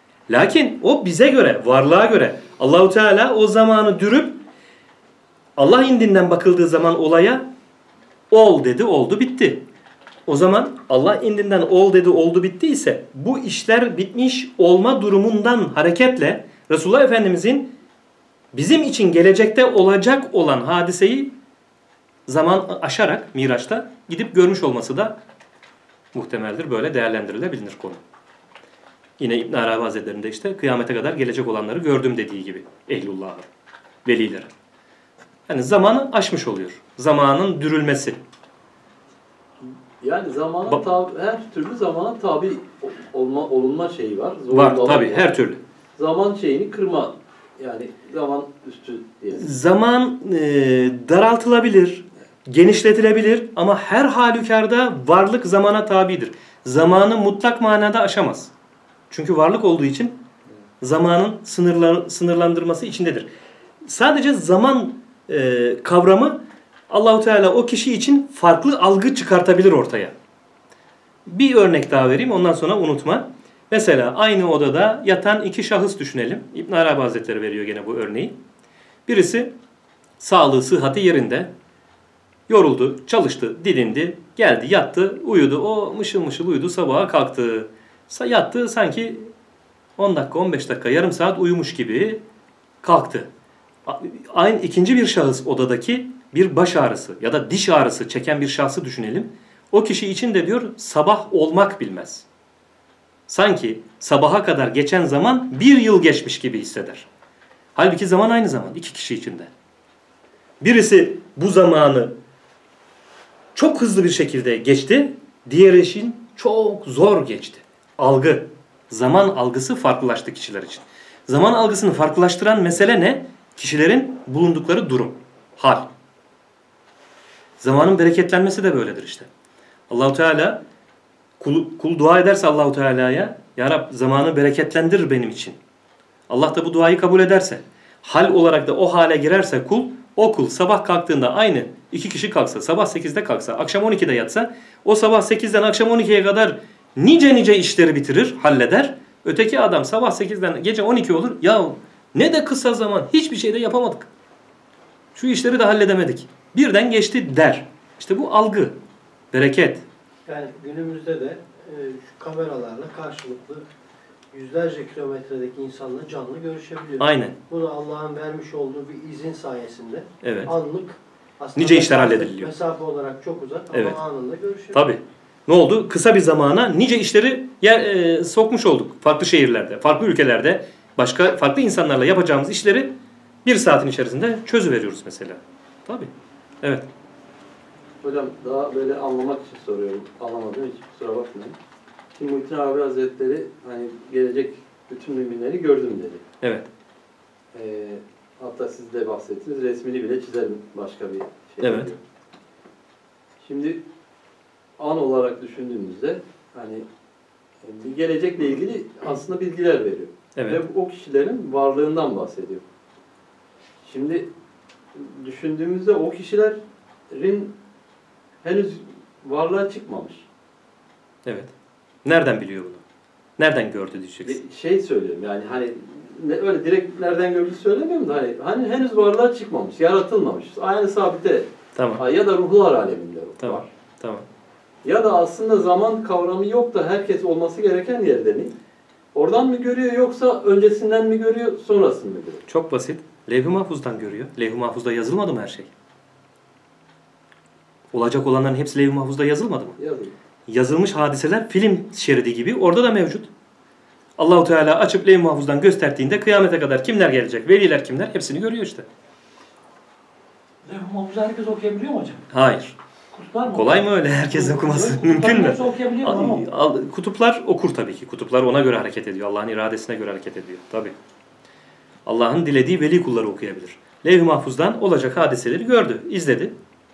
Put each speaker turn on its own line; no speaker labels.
Lakin o bize göre, varlığa göre Allahu Teala o zamanı dürüp Allah indinden bakıldığı zaman olaya ol dedi, oldu, bitti. O zaman Allah indinden ol dedi, oldu, bitti ise bu işler bitmiş olma durumundan hareketle Resulullah Efendimizin bizim için gelecekte olacak olan hadiseyi zaman aşarak Miraç'ta gidip görmüş olması da muhtemeldir. Böyle değerlendirilebilir konu. Yine İbn Arabi Hazretleri'nde işte kıyamete kadar gelecek olanları gördüm dediği gibi ehlullahı, velileri. Yani zamanı aşmış oluyor. Zamanın dürülmesi.
Yani zamana
Ba-
tabi, her türlü zamana tabi olma olunma şeyi var.
Var
Zorunlu
tabi her türlü.
Zaman şeyini kırma. Yani zaman üstü diye.
Zaman e, daraltılabilir, genişletilebilir ama her halükarda varlık zamana tabidir. Zamanı mutlak manada aşamaz. Çünkü varlık olduğu için zamanın sınırlar, sınırlandırması içindedir. Sadece zaman e, kavramı Allahu Teala o kişi için farklı algı çıkartabilir ortaya. Bir örnek daha vereyim ondan sonra unutma. Mesela aynı odada yatan iki şahıs düşünelim. İbn Arabi Hazretleri veriyor gene bu örneği. Birisi sağlığı, sıhhati yerinde. Yoruldu, çalıştı, didindi, geldi, yattı, uyudu. O mışıl mışıl uyudu, sabaha kalktı. Yattı sanki 10 dakika, 15 dakika, yarım saat uyumuş gibi kalktı. Aynı ikinci bir şahıs odadaki bir baş ağrısı ya da diş ağrısı çeken bir şahsı düşünelim. O kişi için de diyor sabah olmak bilmez. Sanki sabaha kadar geçen zaman bir yıl geçmiş gibi hisseder. Halbuki zaman aynı zaman iki kişi içinde. Birisi bu zamanı çok hızlı bir şekilde geçti. Diğer için çok zor geçti. Algı, zaman algısı farklılaştı kişiler için. Zaman algısını farklılaştıran mesele ne? Kişilerin bulundukları durum, hal. Zamanın bereketlenmesi de böyledir işte. Allahu Teala kul, kul dua ederse Allahu Teala'ya ya Rab zamanı bereketlendir benim için. Allah da bu duayı kabul ederse, hal olarak da o hale girerse kul, o kul sabah kalktığında aynı iki kişi kalksa, sabah 8'de kalksa, akşam 12'de yatsa, o sabah 8'den akşam 12'ye kadar nice nice işleri bitirir, halleder. Öteki adam sabah 8'den gece 12 olur. Ya ne de kısa zaman hiçbir şey de yapamadık. Şu işleri de halledemedik. Birden geçti der. İşte bu algı, bereket.
Yani günümüzde de e, şu kameralarla karşılıklı yüzlerce kilometredeki insanla canlı görüşebiliyoruz.
Aynen.
Bu da Allah'ın vermiş olduğu bir izin sayesinde
Evet.
anlık aslında
Nice işler hallediliyor.
Mesafe olarak çok uzak ama
Evet.
anında görüşebiliyoruz.
Tabii. Ne oldu? Kısa bir zamana nice işleri yer, e, sokmuş olduk. Farklı şehirlerde, farklı ülkelerde, başka farklı insanlarla yapacağımız işleri bir saatin içerisinde çözüveriyoruz mesela. Tabii. Evet.
Hocam daha böyle anlamak için soruyorum. Anlamadım hiç kusura bakmayın. Şimdi Muhittin abi Hazretleri hani gelecek bütün müminleri gördüm dedi.
Evet.
Ee, hatta siz de bahsettiniz. Resmini bile çizerim başka bir şey.
Evet.
diyor. Şimdi an olarak düşündüğümüzde hani gelecekle ilgili aslında bilgiler veriyor.
Evet.
Ve o kişilerin varlığından bahsediyor. Şimdi düşündüğümüzde o kişilerin henüz varlığa çıkmamış.
Evet. Nereden biliyor bunu? Nereden gördü diyeceksin.
Şey söylüyorum yani hani ne, öyle direkt nereden gördüğünü söylemiyorum da hani, hani henüz varlığa çıkmamış, yaratılmamış. Aynı sabite
Tamam.
ya da ruhlar aleminde
Tamam.
var.
Tamam.
Ya da aslında zaman kavramı yok da herkes olması gereken yerde mi? Oradan mı görüyor yoksa öncesinden mi görüyor, sonrasını mı görüyor?
Çok basit. Levh-i Mahfuz'dan görüyor. Levh-i Mahfuz'da yazılmadı mı her şey? Olacak olanların hepsi Levh-i Mahfuz'da yazılmadı mı?
Yazın.
yazılmış hadiseler film şeridi gibi orada da mevcut. Allahu Teala açıp levh-i mahfuzdan gösterdiğinde kıyamete kadar kimler gelecek, veliler kimler hepsini görüyor işte.
Levh-i Mahfuz'u herkes okuyabiliyor mu hocam?
Hayır.
Kutuplar mı?
Kolay mı öyle herkes okuması? Mümkün mü? Al- al- Kutuplar okur tabii ki. Kutuplar ona göre hareket ediyor. Allah'ın iradesine göre hareket ediyor. Tabii. Allah'ın dilediği veli kulları okuyabilir. Levh-i mahfuzdan olacak hadiseleri gördü, izledi,